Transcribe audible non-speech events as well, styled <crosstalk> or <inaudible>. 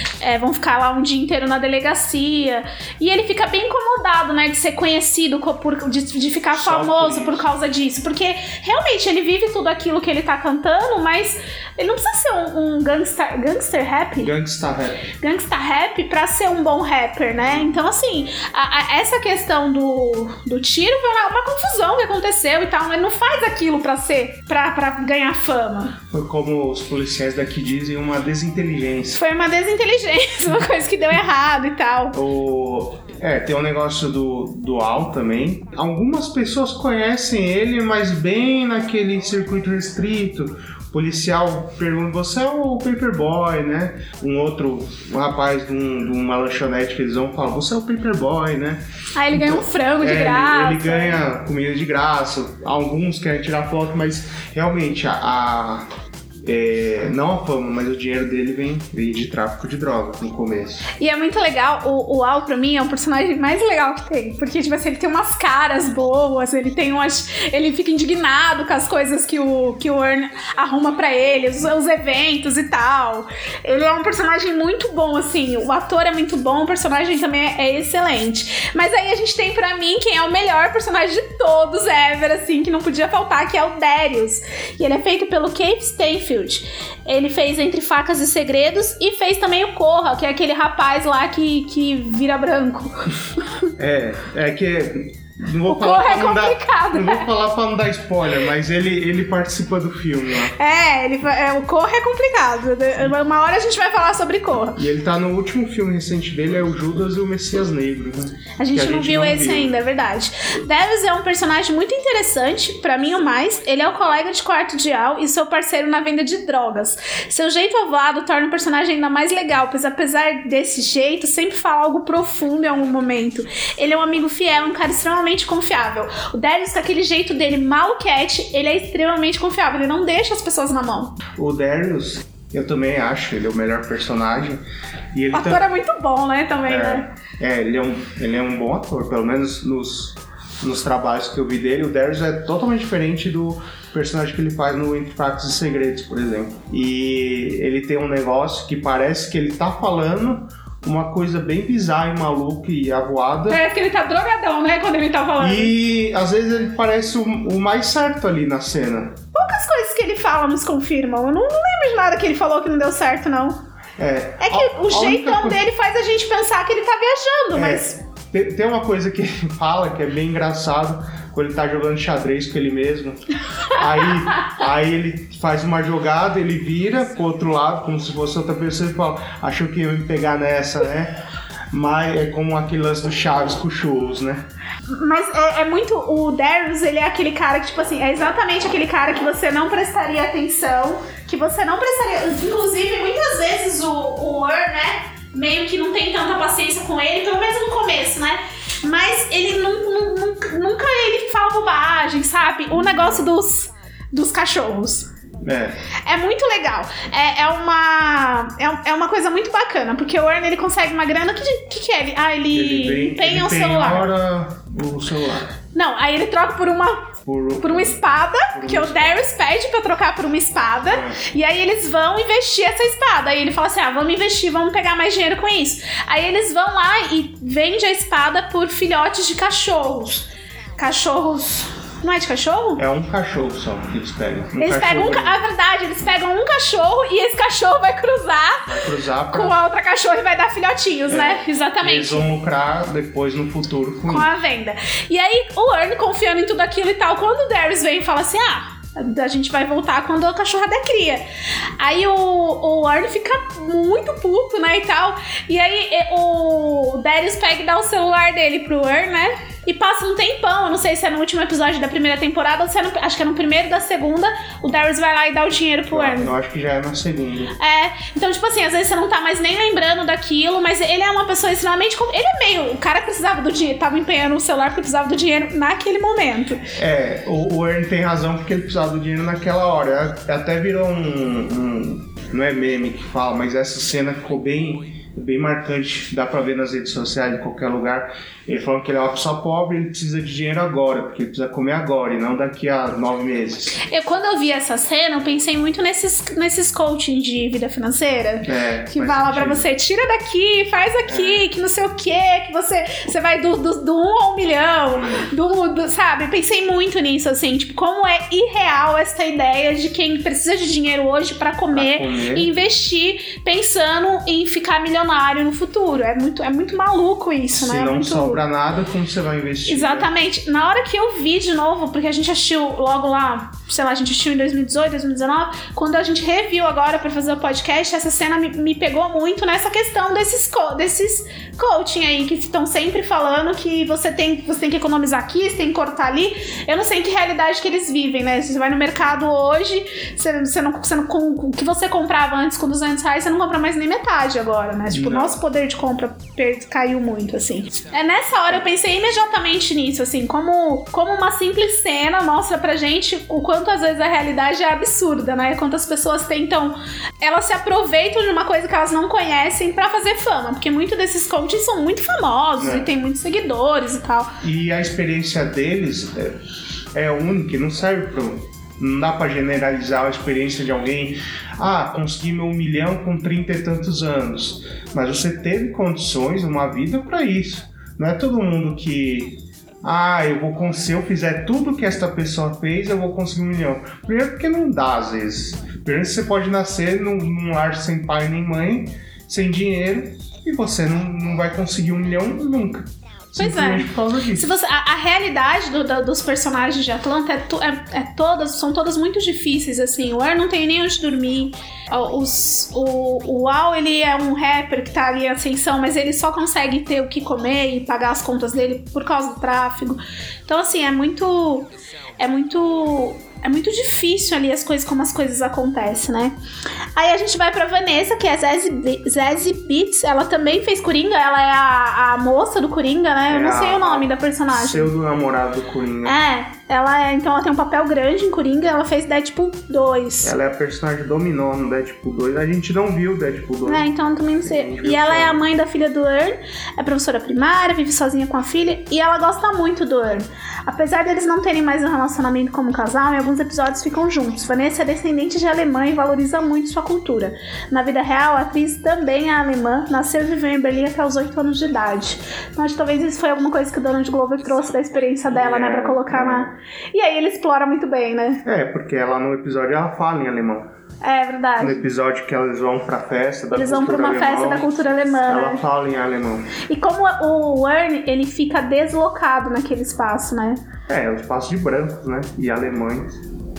É, vão ficar lá um dia inteiro na delegacia. E ele fica bem incomodado, né? De ser conhecido co- por, de, de ficar Só por famoso isso. por causa disso. Porque realmente ele vive tudo aquilo que ele tá cantando, mas ele não precisa ser um, um gangster, gangster rap Gangsta Rap. gangsta rap pra ser um bom rapper, né? Então, assim, a- a- essa questão do, do tiro foi uma, uma confusão que aconteceu e tal. Ele não faz aquilo pra ser, pra, pra ganhar fama. Foi como os policiais daqui dizem, uma desinteligência. Foi uma desinteligência, <laughs> uma coisa que deu errado e tal. O... É, tem um negócio do, do Al também. Algumas pessoas conhecem ele, mas bem naquele circuito restrito. Policial pergunta, você é o Paperboy, né? Um outro um rapaz de, um- de uma lanchonete que eles vão falar, você é o Paperboy, né? Aí ele ganha um frango de É, graça. Ele, ganha comida de graça. Alguns querem tirar foto, mas realmente a. a- é, não a fama, mas o dinheiro dele vem, vem de tráfico de drogas no começo. E é muito legal, o, o Al, pra mim, é o personagem mais legal que tem. Porque, tipo assim, ele tem umas caras boas, ele tem umas. Ele fica indignado com as coisas que o, que o Earn arruma pra ele, os, os eventos e tal. Ele é um personagem muito bom, assim. O ator é muito bom, o personagem também é, é excelente. Mas aí a gente tem pra mim quem é o melhor personagem de todos ever, assim, que não podia faltar, que é o Darius. E ele é feito pelo Kate Stanfield. Ele fez Entre Facas e Segredos e fez também o Corra, que é aquele rapaz lá que, que vira branco. É, é que. Não vou O falar é não dar, complicado, Não né? vou falar pra não dar spoiler, mas ele, ele participa do filme lá. É, ele, é, o Corra é complicado. Uma hora a gente vai falar sobre Corra. E ele tá no último filme recente dele, é o Judas e o Messias Negro, né? A gente Que não viu esse ainda, é verdade. Darius é um personagem muito interessante, pra mim o mais. Ele é o colega de quarto de Al e seu parceiro na venda de drogas. Seu jeito avoado torna o personagem ainda mais legal, pois apesar desse jeito, sempre fala algo profundo em algum momento. Ele é um amigo fiel, um cara extremamente confiável. O Darius, com aquele jeito dele maluquete, ele é extremamente confiável, ele não deixa as pessoas na mão. O Darius, eu também acho, ele é o melhor personagem. E ele O ator tam- é muito bom, né, também, né? É, é, ele, é um, ele é um bom ator, pelo menos nos, nos trabalhos que eu vi dele. O Darius é totalmente diferente do personagem que ele faz no Entre Factos e Segredos, por exemplo. E ele tem um negócio que parece que ele tá falando uma coisa bem bizarra e maluca e avoada. Parece que ele tá drogadão, né, quando ele tá falando. E às vezes ele parece o, o mais certo ali na cena. Poucas coisas que ele fala nos confirmam. Eu não, não lembro de nada que ele falou que não deu certo, não. É, É que a- o a jeitão coisa- dele faz a gente pensar que ele tá viajando, É, mas. tem, tem uma coisa que ele fala que é bem engraçado quando ele tá jogando xadrez com ele mesmo. Aí, aí ele faz uma jogada, ele vira pro outro lado, como se fosse outra pessoa e fala, achou que ia me pegar nessa, né? Mas é como aquele lance do Chaves com churros, né? Mas é, é muito. O Darius, ele é aquele cara que, tipo assim, é exatamente aquele cara que você não prestaria atenção, que você não prestaria. Inclusive, muitas vezes o, o né? Meio que não tem tanta paciência com ele, pelo menos no começo, né? Mas ele nu- nu- nunca, nunca ele fala bobagem, sabe? O negócio dos, dos cachorros. É. É muito legal. É, é uma é, é uma coisa muito bacana, porque o Earn ele consegue uma grana. O que, que, que é ele? Ah, ele, vem- empenha ele o celular. o celular. Não, aí ele troca por uma Por, por uma espada, Por uma o Darius pede pra trocar por uma espada. É. E aí eles vão investir essa espada. Aí ele fala assim: ah, vamos investir, vamos pegar mais dinheiro com isso. Aí eles vão lá e vende a espada por filhotes de cachorros. Cachorros. Não é de cachorro? É um cachorro só que eles pegam. Um Eles pegam um. ca- A verdade, eles pegam um cachorro e esse cachorro vai cruzar vai cruzar pra com a outra cachorra e vai dar filhotinhos, É. né? Eles Exatamente. vão lucrar depois no futuro com Com isso. a venda. E aí, o Earn confiando em tudo aquilo e tal, quando o Darius vem e fala assim: ah, A gente vai voltar quando a cachorrada cria. Aí o, o Warren fica muito puto, né, e tal. E aí o Darius pega e dá o celular dele pro Earn, né? E passa um tempão, eu não sei se é no último episódio da primeira temporada ou se é no, acho que é no primeiro da segunda, o Darius vai lá e dá o dinheiro pro Earn. Eu acho que já é na segunda. É, então, tipo assim, às vezes você não tá mais nem lembrando daquilo, mas ele é uma pessoa extremamente. Ele é meio. O cara precisava do dinheiro, tava empenhando o celular porque precisava do dinheiro naquele momento. É, o, o Ernie tem razão porque ele precisava do dinheiro naquela hora. Até virou um, um- Não é meme que fala, mas essa cena ficou bem, bem marcante. Dá pra ver nas redes sociais, em qualquer lugar. Ele falando que ele é uma pessoa pobre ele precisa de dinheiro agora, porque ele precisa comer agora e não daqui a nove meses. Eu, quando eu vi essa cena, eu pensei muito nesses, nesses coaching de vida financeira. É, Que fala pra sentido. você, tira daqui, faz aqui, que não sei o que, que você, você vai do, do, do 1 ao milhão, do, do- sabe? Pensei muito nisso, assim, tipo, como é irreal essa ideia de quem precisa de dinheiro hoje pra comer, comer. e investir pensando em ficar milionário no futuro. É muito, é muito maluco isso, Se né? É não muito... sobra nada, como você vai investir? né? Exatamente. Na hora que eu vi de novo, porque a gente assistiu logo lá, sei lá, a gente assistiu em 2018, 2019, quando a gente reviu agora pra fazer o podcast, essa cena me, me pegou muito nessa questão desses, co desses coaching aí que estão sempre falando que você tem, você tem que economizar aqui, você tem que cortar ali. Eu não sei em que realidade que eles vivem, né? Você vai no mercado hoje, você, você não, você não, com, o que você comprava antes com 200 reais, você não compra mais nem metade agora, né? Tipo, o nosso poder de compra caiu muito, assim. É nessa hora eu pensei imediatamente nisso, assim, como, como uma simples cena mostra pra gente o quanto às vezes a realidade é absurda, né? Quantas pessoas tentam. Elas se aproveitam de uma coisa que elas não conhecem pra fazer fama, porque muitos desses coaches são muito famosos É. e tem muitos seguidores e tal. E a experiência deles é, é única, não serve para. Não dá pra generalizar a experiência de alguém. Ah, consegui meu milhão com 30 e tantos anos. Mas você teve condições, uma vida para isso. Não é todo mundo que. Ah, eu vou conseguir. Se eu fizer tudo que esta pessoa fez, eu vou conseguir um milhão. Primeiro porque não dá, às vezes. Primeiro você pode nascer num, num lar sem pai nem mãe, sem dinheiro, e você não, não vai conseguir um milhão nunca. Pois é. Se você, a, a realidade do- da- dos personagens de Atlanta é, to- é- é todas, são todas muito difíceis, assim. O Er não tem nem onde dormir. O- Os, o, o Al, ele é um rapper que tá ali em ascensão, mas ele só consegue ter o que comer e pagar as contas dele por causa do tráfego. Então, assim, é muito. É muito. É muito difícil ali as coisas, como as coisas acontecem, né? Aí a gente vai pra Vanessa, que é Zazie Beats. Ela também fez Coringa, ela é a, a moça do Coringa, né? Eu É não sei a- o nome da personagem. Seu do namorado do Coringa. É, ela é. Então ela tem um papel grande em Coringa, ela fez Deadpool 2. Ela é a personagem dominó no Deadpool 2. A gente não viu Deadpool 2. É, então eu também não sei. E ela é só. a mãe da filha do Earn, é professora primária, vive sozinha com a filha e ela gosta muito do Earn. Apesar deles não terem mais um relacionamento como casal, em alguns episódios ficam juntos. Vanessa é descendente de alemã e valoriza muito sua cultura. Na vida real, a atriz também é alemã, nasceu e viveu em Berlim até os 8 anos de idade. Então acho que talvez isso foi alguma coisa que o Donald Glover trouxe da experiência dela, né, pra colocar na. E aí ele explora muito bem, né? É, porque ela no episódio ela fala em alemão. É No verdade. episódio que eles vão pra festa da Eles vão pra uma festa alemã, da cultura alemã, Ela né? fala em alemão. E como o Wern, ele fica deslocado naquele espaço, né? É, o espaço de brancos, né? E alemães.